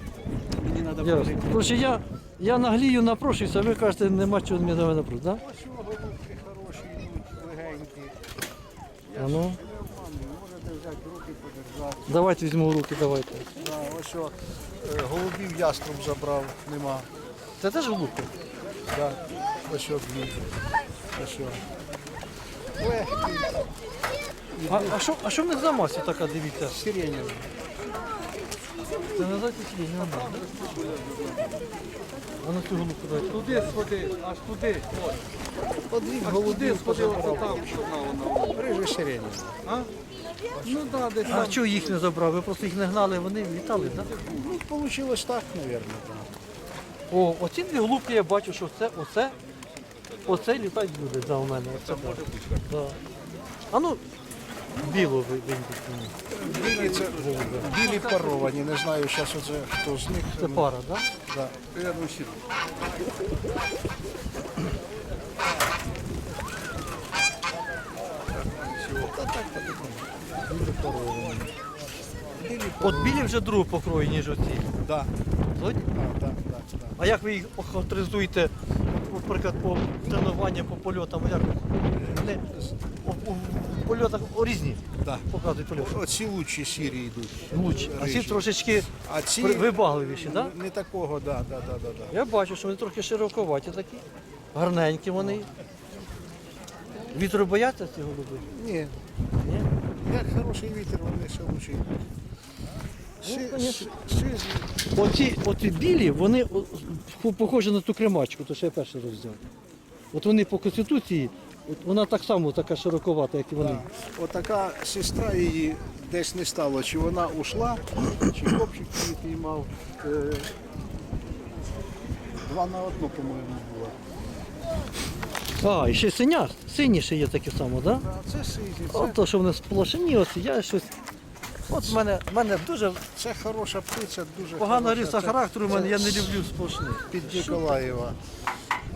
Мені треба Ясно. прожити. Коротше, я, я наглію, напрошуюся, а ви кажете, нема чого мені до мене напроти, так? Ось його голубки хороші, йдуть, легенькі. А ну, Не обманюю, можете взяти в руки, подержати. давайте візьму в руки, давайте. Да, ось о, е, голубів яструб забрав, нема. Це теж голубка? Да. Ось що дві. Ось що. Легкі, А, а що, а що в них за маса така, дивіться? сиреневі. Це називається сидіння, не надо. А на цю голубку дайте. Туди сходи, аж туди. Подвиг Аж туди сходи, ото там, що на. Рижі сиреневі. А? Ну да, десь А там. чого їх не забрав? Ви просто їх не гнали, вони літали, так? Ну, получилось так, мабуть. Да. О, оці дві голубки я бачу, що це, оце, оце літають люди за у мене. Оце, да. Да. А ну, біло ви вийдіть мені. Білі це білі паровані, не знаю зараз оце хто з них. Це пара, так? Да. Я думаю, що От білі вже другого покрою, ніж оці. Да. Згодні? А, да, да, да. А як ви їх охарактеризуєте, наприклад, по тренуванням, по польотам? Як вони у, у, у польотах різні Да. показують польоти? Оці лучші сірі йдуть. Лучші. А ці Рижі. трошечки А ці при- вибагливіші, так? Да? не такого, да, да, да, да, да. Я бачу, що вони трохи широковаті такі, гарненькі вони. Вітру бояться ці голуби? Ні. Як хороший вітер, вони ще лучші. Ну, Оці, оці білі, вони похожі на ту кремачку, то що я перший раз взяв. От вони по конституції, от вона так само така широковата, як і вони. Да. Отака сестра її десь не стало, чи вона ушла, чи хлопчик її піймав. Е, Два на одну, по-моєму, було. А, і ще синя, сині ще є такі само, так? Да? А це сизі, це, От то, що вони сплошені, ось я щось. От в мене, в мене дуже це хороша птиця, дуже погана хороша. риса Це- характеру, в мене, я не люблю сплошні. Під Ніколаєва.